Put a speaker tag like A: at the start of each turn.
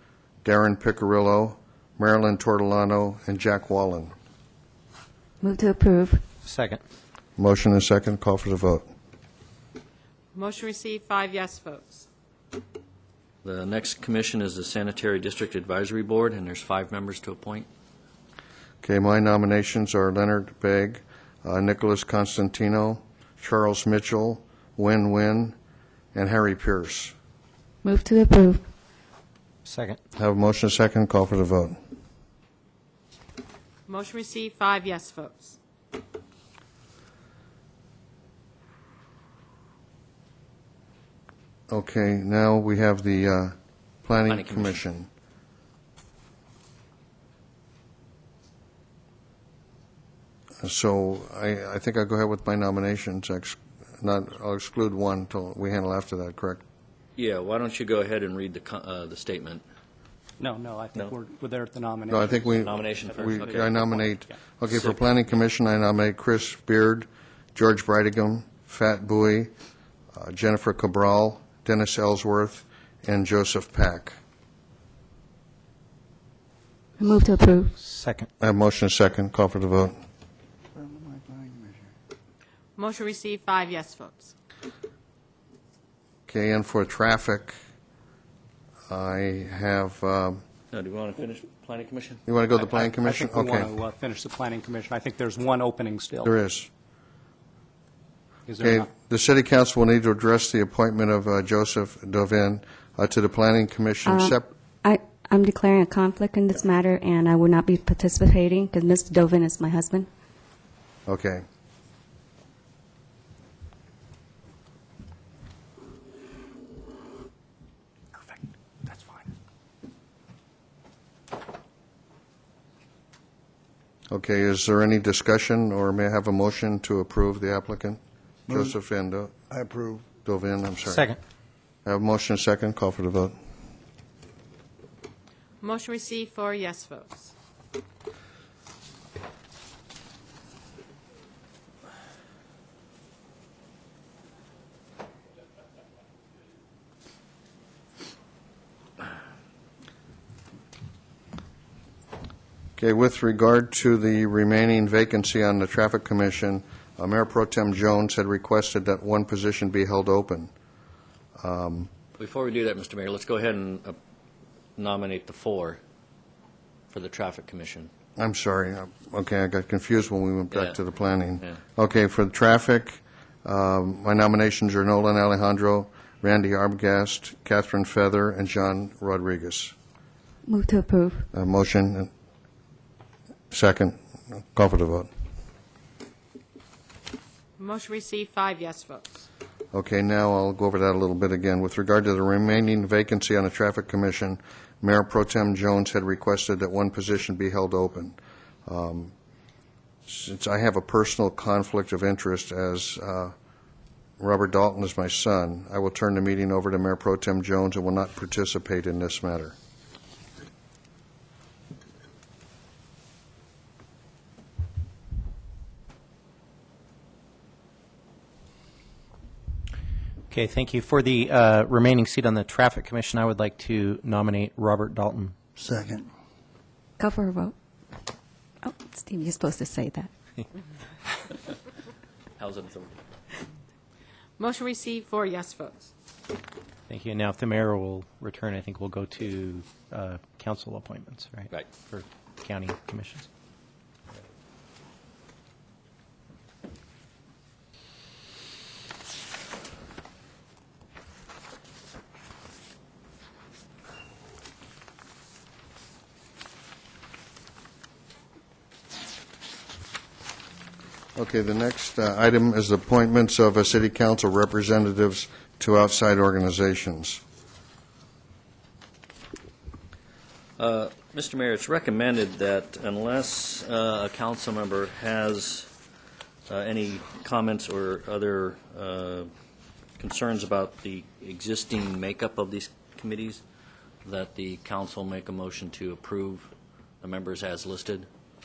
A: Darren Picarillo, Marilyn Tortolano, and Jack Wallen.
B: Move to approve.
C: Second.
A: Motion and second, call for the vote.
D: Motion received, five yes votes.
E: The next commission is the Sanitary District Advisory Board, and there's five members to appoint.
A: Okay, my nominations are Leonard Begg, uh, Nicholas Constantino, Charles Mitchell, Win Win, and Harry Pierce.
B: Move to approve.
C: Second.
A: Have a motion and second, call for the vote.
D: Motion received, five yes votes.
A: Okay, now we have the uh, Planning
E: Planning Commission.
A: Commission. So I, I think I'll go ahead with my nominations, ex- not, I'll exclude one until we handle after that, correct?
E: Yeah, why don't you go ahead and read the, co- uh, the statement?
F: No, no, I think
E: No.
F: we're, we're there at the
A: No, I
F: nomination.
A: think we.
E: Nomination first,
A: we-
E: okay.
A: I nominate,
F: Yeah.
A: okay, for
E: Second.
A: Planning Commission, I nominate Chris Beard, George Brightigam, Fat Bowie, uh, Jennifer Cabral, Dennis Ellsworth, and Joseph Pack.
B: Move to approve.
C: Second.
A: I have motion and second, call for the vote.
D: Motion received, five yes votes.
A: Okay, and for traffic, I have, um,
E: Now, do we want to finish Planning Commission?
A: you want to go to the planning
F: I-
A: commission?
F: I think we want
A: Okay,
F: to finish the planning commission. I think there's one opening still.
A: there is.
F: Is there
A: Okay,
F: not?
A: the city council will need to address the appointment of uh, Joseph Dovin uh, to the planning commission sep-
B: I, I'm declaring a conflict in this matter, and I will not be participating because Mr. Dovin is my husband.
A: Okay.
F: Perfect. That's fine.
A: Okay, is there any discussion, or may I have a motion to approve the applicant? Joseph and Do-
G: I approve.
A: Dovin, I'm sorry.
C: Second.
A: I have a motion, second, call for the vote.
D: Motion received, four yes votes.
A: Okay, with regard to the remaining vacancy on the Traffic Commission, uh, Mayor Pro Tem Jones had requested that one position be held open.
E: Before we do that, Mr. Mayor, let's go ahead and uh, nominate the four for the Traffic Commission.
A: I'm sorry, uh, okay, I got confused when we went
E: Yeah.
A: back to the planning.
E: Yeah.
A: Okay, for the Traffic, um, my nominations are Nolan Alejandro, Randy Arbogast, Catherine Feather, and John Rodriguez.
B: Move to approve.
A: A motion, and second, call for the vote.
D: Motion received, five yes votes.
A: Okay, now I'll go over that a little bit again. With regard to the remaining vacancy on the Traffic Commission, Mayor Pro Tem Jones had requested that one position be held open. Um, Since I have a personal conflict of interest as uh, Robert Dalton is my son, I will turn the meeting over to Mayor Pro Tem Jones and will not participate in this matter.
C: Okay, thank you. For the uh, remaining seat on the Traffic Commission, I would like to nominate Robert Dalton.
G: Second.
B: Call for a vote. Oh, Steve, you're supposed to say that.
E: How's it? feel?
D: Motion received, four yes votes.
C: Thank you. And now, if the mayor will return, I think we'll go to uh, council appointments, right?
E: Right.
C: For county commissions.
A: Okay, the next uh, item is appointments of uh, city council representatives to outside organizations.
E: Mr. Mayor, it's recommended that unless uh, a council member has uh, any comments or other uh, concerns about the existing makeup of these committees, that the council make a motion to approve the members as listed.